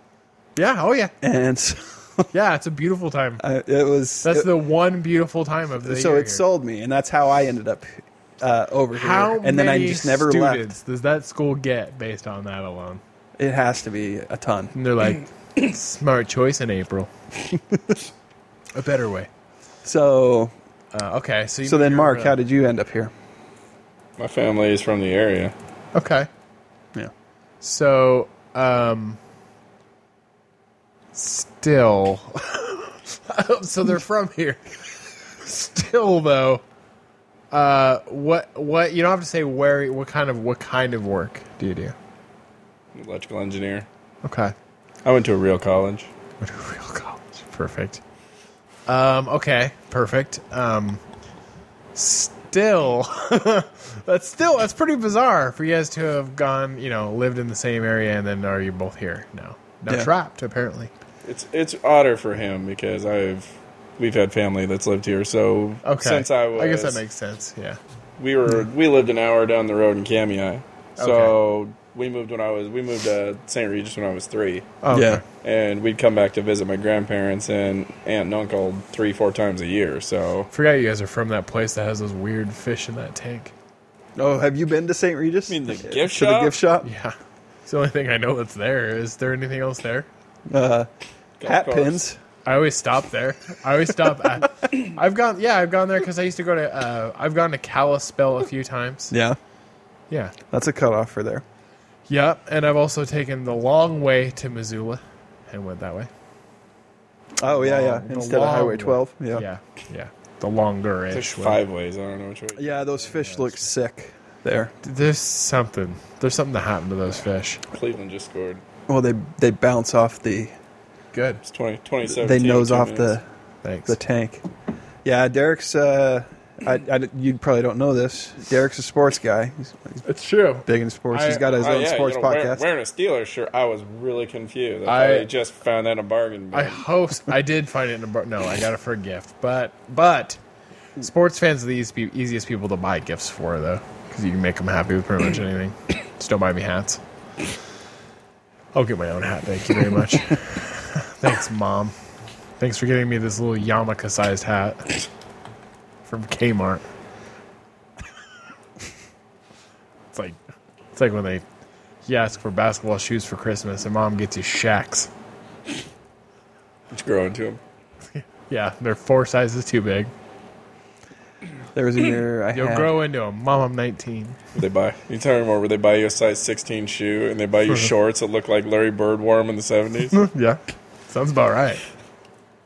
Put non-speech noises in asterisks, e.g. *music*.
Yeah. Oh yeah. and so, *laughs* Yeah. It's a beautiful time. uh, it was That's it- the one beautiful time of the so year. it sold me, and that's how I ended up uh, over How here. And then I many just never students left. does that school get based on that alone? It has to be a ton. And *clears throat* they're like, smart choice in April. a better way. *laughs* So Uh, okay. So you uh, so then, Mark, how had did you end up here? My family is from the area. okay. Yeah, So um, still, *laughs* so they're from here. still though, uh, what what you don't have to say where what kind of what kind of work do you do? Electrical engineer. Okay. I went to a real college. What a real college. Perfect. Um, okay, perfect. Um, still, *laughs* that's still that's pretty bizarre for you guys to have gone, you know, lived in the same area, and then are you both here now? Now Yeah. trapped, apparently. It's it's odder for him because I've we've had family that's lived here. So Okay, since I was, I guess that makes sense. Yeah. we were Hmm. we lived an hour down the road in Kamei. So we moved when I was we moved to St. Regis when I was three. Oh, yeah. and we'd come back to visit my grandparents and aunt and uncle three four times a year so Forgot you guys are from that place that has those weird fish in that tank. Oh, have you been to St. Regis? You mean the To gift The shop? gift shop. Yeah. It's the only thing I know that's there. Is there anything else there? Uh, Golf hat course. pins. I always stop there. I always stop. At, *laughs* I've gone, yeah, I've gone there because I used to go to. Uh, I've gone to Kalispell a few times. Yeah, Yeah, that's a cutoff for there. yep. And I've also taken the long way to Missoula, and went that way. Oh yeah, yeah. Long- the Instead of Highway long 12. Yeah, yeah. The longer there's ish way. five ways i don't know which way Yeah, those fish look sick there. There's something. There's something that happened to those fish. cleveland just scored Well, they they bounce off the Good. it's 20 2017 they nose two off minutes. the Thanks. the tank. Yeah, Derek's. Uh, I, I- you probably don't know this. Derek's a sports guy. He's, he's It's true. big in sports. I- He's got his Oh, own yeah, sports you know, wear- podcast. Wearing, a Steelers shirt, I was really confused. I- I, thought he just found that in a bargain I bin. host. I did find it in a bar. No, I got it for a gift. But but sports fans are the easiest, pe- easiest people to buy gifts for, though, 'cause because you can make them happy with pretty much anything. Just don't buy me hats. I'll get my own hat. Thank you very much. Thanks, mom. Thanks for getting me this little yarmulke-sized hat from Kmart. It's like it's like when they you ask for basketball shoes for Christmas and mom gets you shacks. It's growing to him. Yeah, they're four sizes too big. There was a *clears throat* year I You'll had. grow into them. Mom, *laughs* I'm 19. They buy. You tell me more. Where they buy you a size 16 shoe and they buy you shorts that look like Larry Bird wore 'em in the *laughs* 70s. yeah, sounds about right.